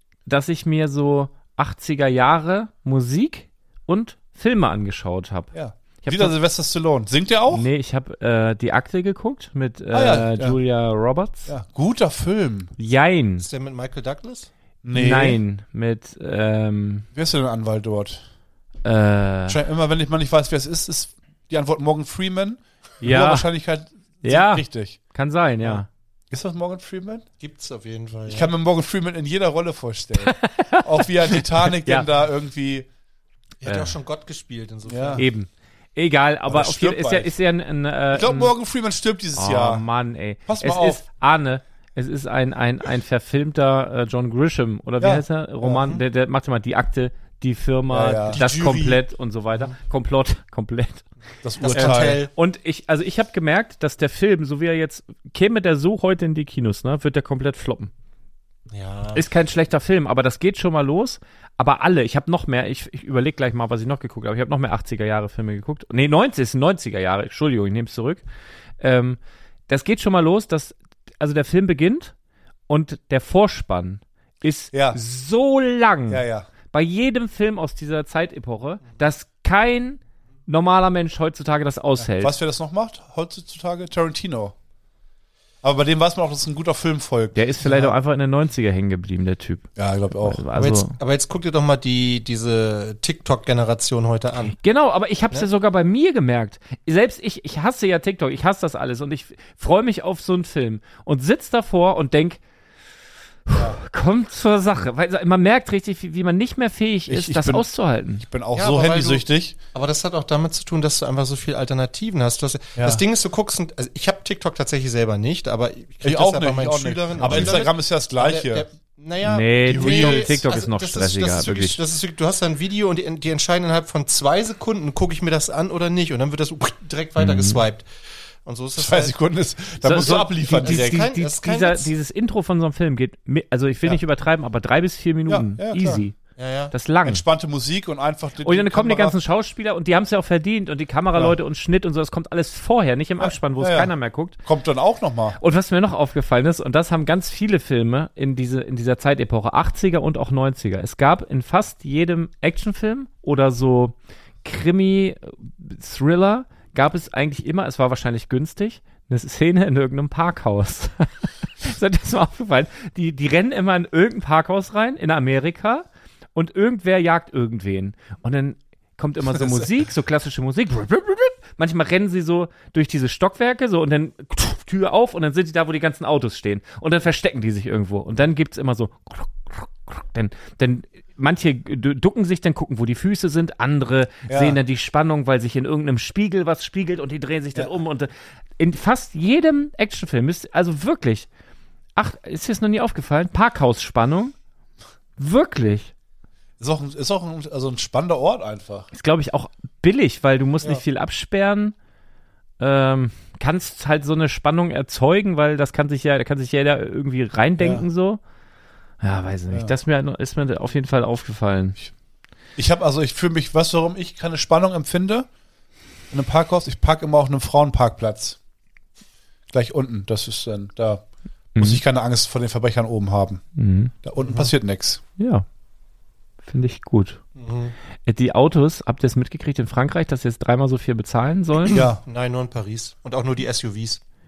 dass ich mir so 80er Jahre Musik und Filme angeschaut habe. Ja. Ich hab Wieder so- Sylvester Stallone. Singt der auch? Nee, ich habe äh, die Akte geguckt mit äh, Ah ja, ja. Julia Roberts. Ja. Guter Film. Jein. Ist der mit Michael Douglas? Nee. Nein, mit ähm, Wer ist denn der Anwalt dort? äh, Schein- Immer wenn ich mal nicht weiß, wer es ist, ist die Antwort Morgan Freeman. Hohe ja, Wahrscheinlichkeit sind Ja. richtig. kann sein, ja. Ist das Morgan Freeman? Gibt's auf jeden Fall. Ich ja. kann mir Morgan Freeman in jeder Rolle vorstellen. auch wie er in Titanic Ja. denn da irgendwie. Er hat Äh. ja auch schon Gott gespielt insofern. Ja. Eben. Egal, aber das auf jeden, stirbt ist ja bald. ist ja ein, ein äh, Ich glaube, ein- Morgan Freeman stirbt dieses Oh Jahr. Mann, ey. Pass mal es auf. ist Arne. Es ist ein ein ein verfilmter äh, John Grisham oder wie Ja. heißt er? Roman, der, der macht ja mal die Akte, die Firma, Ja, ja. Die Mhm. das Jury. komplett und so weiter. Komplott, komplett. Das Das Urteil. Kartell. Und ich, also ich habe gemerkt, dass der Film, so wie er jetzt, käme der so heute in die Kinos, ne, wird der komplett floppen. Also- Ja. Ist kein schlechter Film, aber das geht schon mal los. Aber alle, ich habe noch mehr, ich, ich überlege gleich mal, was ich noch geguckt habe. Ich habe noch mehr 80er Jahre Filme geguckt. Nee, 90 ist 90er Jahre, Entschuldigung, ich nehme es zurück. Ähm, das geht schon mal los, dass, also der Film beginnt und der Vorspann ist Ja. so lang Ja, ja. bei jedem Film aus dieser Zeitepoche, dass kein normaler Mensch heutzutage das aushält. Weißt du, wer das noch macht heutzutage? Tarantino. Aber bei dem weiß man auch, dass es ein guter Film folgt. Der ist vielleicht auch einfach in den 90er hängen geblieben, der Typ. Ja, ich glaube auch. aber, Also, jetzt, aber jetzt guck dir doch mal die, diese TikTok-Generation heute an. Genau, aber ich Ne? habe es ja sogar bei mir gemerkt. Selbst ich, ich hasse ja TikTok, ich hasse das alles und ich freue mich auf so einen Film und sitz davor und denk, kommt zur Sache. Weil man merkt richtig, wie, wie man nicht mehr fähig Ich- ist, ich das bin- auszuhalten. Ich bin auch Ja, so aber weil handysüchtig. Aber das hat auch damit zu tun, dass du einfach so viele Alternativen hast. Du hast Ja. Das Ding ist, du guckst, und- also ich habe TikTok tatsächlich selber nicht, aber ich, krieg Ich das auch ja nicht. bei meinen ich auch Schülerinnen nicht. und Aber Schülern. Instagram ist ja das Gleiche. Der- der- naja, Nee, die TikTok- Reels- TikTok ist noch das stressiger, das ist wirklich, wirklich. Das ist, wirklich- du hast da ein Video und die, die entscheiden innerhalb von zwei Sekunden, gucke ich mir das an oder nicht. Und dann wird das so direkt weitergeswiped. Mhm. Und so ist das. Zwei halt- Sekunden ist, da So- musst so- du abliefern die, die, direkt. die, Kein- die, das ist kein dieser, Witz. dieses Intro von so einem Film geht, mi- also ich will nicht übertreiben, aber drei bis vier Minuten, Ja, ja, klar. easy. Ja, ja. Das ist lang. Entspannte Musik und einfach die, Und Oh dann kommen die Kamera- ganzen Schauspieler und die haben es ja auch verdient und die Kameraleute und Schnitt und so, das kommt alles vorher, nicht im Abspann, wo es ja, ja. keiner mehr guckt. Kommt dann auch nochmal. Und was mir noch aufgefallen ist, und das haben ganz viele Filme in, diese, in dieser Zeitepoche, 80er und auch 90er. Es gab in fast jedem Actionfilm oder so Krimi, äh, Thriller, gab es eigentlich immer, es war wahrscheinlich günstig, eine Szene in irgendeinem Parkhaus. ist euch das mal aufgefallen? Die, die rennen immer in irgendein Parkhaus rein, in Amerika, und irgendwer jagt irgendwen. Und dann kommt immer so Musik, so klassische Musik. Manchmal rennen sie so durch diese Stockwerke so und dann Tür auf und dann sind die da, wo die ganzen Autos stehen. Und dann verstecken die sich irgendwo. Und dann gibt's immer so. Dann, dann manche du- ducken sich, dann gucken, wo die Füße sind. Andere Ja. sehen dann die Spannung, weil sich in irgendeinem Spiegel was spiegelt und die drehen sich dann um. Und äh, in fast jedem Actionfilm ist, also wirklich, ach, ist dir das noch nie aufgefallen? Parkhausspannung? Wirklich. Ist auch, ein- ist auch ein, also ein spannender Ort einfach. Ist, glaube ich, auch billig, weil du musst nicht viel absperren. Ähm, kannst halt so eine Spannung erzeugen, weil das kann sich ja, da kann sich jeder irgendwie reindenken Ja. so. Ja, weiß nicht. Ja. Das mir, ist mir auf jeden Fall aufgefallen. Ich habe also, ich fühle mich, was warum ich keine Spannung empfinde in einem Parkhaus, ich parke immer auf einem Frauenparkplatz. Gleich unten, das ist dann, da muss ich keine Angst vor den Verbrechern oben haben. Mhm. Da unten passiert nichts. Ja. Finde ich gut. Mhm. Äh, Die Autos, habt ihr es mitgekriegt in Frankreich, dass sie jetzt dreimal so viel bezahlen sollen? Ja. Nein, nur in Paris. Und auch nur die SUVs.